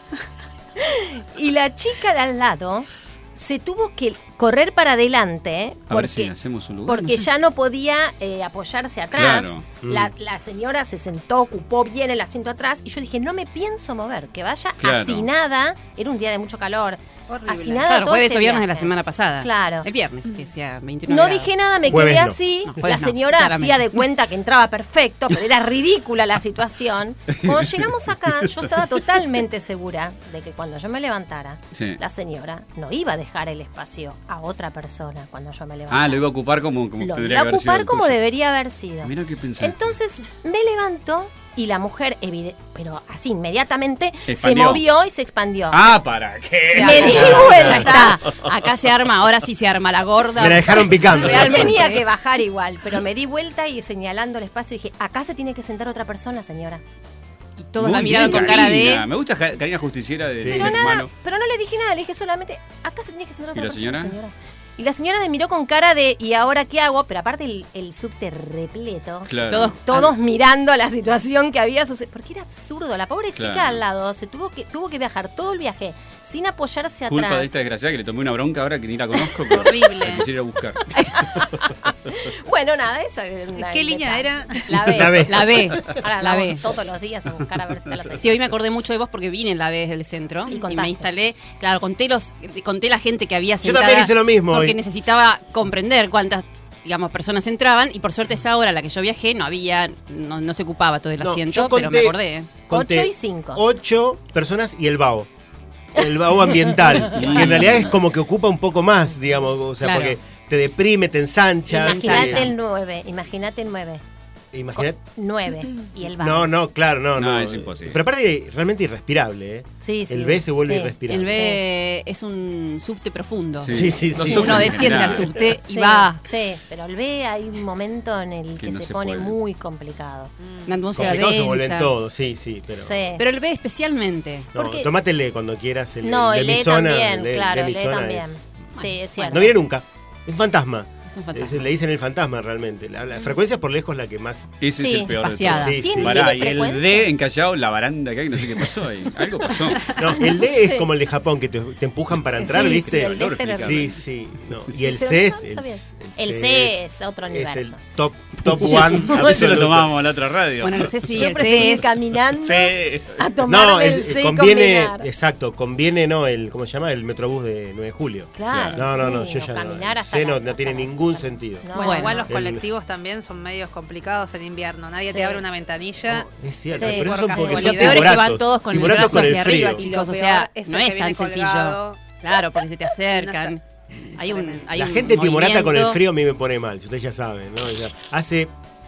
y la chica de al lado se tuvo que correr para adelante A ver porque, si hacemos un lugar. porque no sé. ya no podía eh, apoyarse atrás. Claro. Mm. La, la señora se sentó, ocupó bien el asiento atrás y yo dije, no me pienso mover, que vaya Claro. así nada. Era un día de mucho calor. Horrible. Así nada. Claro, todo jueves este o viernes de viaje. la semana pasada. Claro. El viernes, que sea 29 No grados. dije nada, me Jueves quedé no. así. No, la jueves no, señora claramente. hacía de cuenta que entraba perfecto, pero era ridícula la situación. Cuando llegamos acá, yo estaba totalmente segura de que cuando yo me levantara, Sí. la señora no iba a dejar el espacio a otra persona cuando yo me levantara. Ah, lo iba a ocupar como, como Lo tendría iba a que haber sido ocupar el como tuyo. debería haber sido. Mira qué pensaste. Entonces me levanto y la mujer, evide- pero así inmediatamente, se Expandió. movió y se expandió. Ah, ¿para Se qué? me di Ya vuelta. está. Acá se arma, ahora sí se arma la gorda. Me la dejaron picando. Real Exacto. tenía que bajar igual, pero me di vuelta y señalando el espacio dije, acá se tiene que sentar otra persona, señora. Y todos Muy la miraron bien, con cara Karina. de. Me gusta Ja- Karina Justiciera de Sí. de Pero ser nada, humano. pero no le dije nada, le dije solamente, acá se tiene que sentar otra ¿Y la persona, señora? Y la señora me miró con cara de, ¿y ahora qué hago? Pero aparte el, el subte repleto. Claro. Ah. Todos- Todos mirando la situación que había sucedido. Porque era absurdo. La pobre chica Claro. al lado se tuvo que, tuvo que viajar todo el viaje sin apoyarse Culpa atrás. de esta desgraciada que le tomé una bronca ahora que ni la conozco. pero Horrible. La quisiera ir a buscar. Bueno, nada, esa era una ¿Qué línea era? La B. La B. La B. Ahora la La voy B. todos los días a buscar a ver si está la señora. Sí, hoy me acordé mucho de vos porque vine en la vez del centro Y y, contaste. me instalé. Claro, conté los, conté la gente que había Yo sentada. también hice lo mismo Porque hoy. necesitaba comprender cuántas, digamos, personas entraban y por suerte esa hora a la que yo viajé no había, no, no se ocupaba todo el No, asiento, yo pero me conté- acordé. ¿eh? Conté Ocho y cinco. Ocho personas y el vago. El vago ambiental. que en realidad es como que ocupa un poco más, digamos. O sea, Claro. porque te deprime, te ensancha. Imagínate Chanza. el 9, imagínate el 9. te- Imagínate. 9 y el bar. No, no, claro, no, no. No, es imposible. Pero aparte, realmente irrespirable, ¿eh? Sí, sí. El B se vuelve Sí. irrespirable. El B Eh, es un subte profundo. Sí, sí, Los sí. ojos Uno en desciende general. al subte y Sí, va. Sí, pero el B hay un momento en el que, Que no se, se pone puede. muy complicado. Una Mm. atmósfera Complicado se vuelven densa. todos, sí, sí, pero. Sí. Pero el B especialmente. No, porque- tómatele cuando quieras el, no, de el mi E zona, también, el de- claro, de mi el E zona también. es- Sí, es cierto. No viene nunca. Es un fantasma. Es un fantasma. Es- le dicen el fantasma realmente. La, la frecuencia es por lejos la que más. Ese Mm. Sí, es el peor de paseada. todos. Sí, ¿Tiene- sí. Pará, y tiene el frecuencia? D encallado, la baranda que hay, no sé qué pasó ahí. Algo pasó. No, el D es como el de Japón, que te, te empujan para entrar, Sí, ¿viste? sí, el D es Olor, terrible. Sí, sí. no. Y Sí, el pero C. no, el, está bien. el El C es otro es el universo. top, top one. Ese lo absoluto. tomábamos en la otra radio. Bueno, el C sí, Yo el prefiero C ir es. caminando Sí. a tomar No, el, es- eh, C y conviene. combinar. Exacto, conviene, no, el. ¿Cómo se llama? El metrobús de 9 de julio. Claro. No, no, no, sí, yo o ya no. caminar El hasta C la- no, no tiene hasta la- ningún sentido. No, Bueno, igual los El- colectivos también son medios complicados en invierno. Nadie Sí. te abre una ventanilla. No, es cierto, Sí, pero por eso son porque Lo son peor casualidad. es que van timoratos. todos con el Timoratos brazo con el hacia arriba, frío. Y chicos. lo O sea, peor es el no que es viene tan sencillo. colgado. Claro, porque se te acercan. Hay un, hay La un gente timorata con el movimiento. frío a mí me pone mal, si ustedes ya saben, ¿no? Ya hace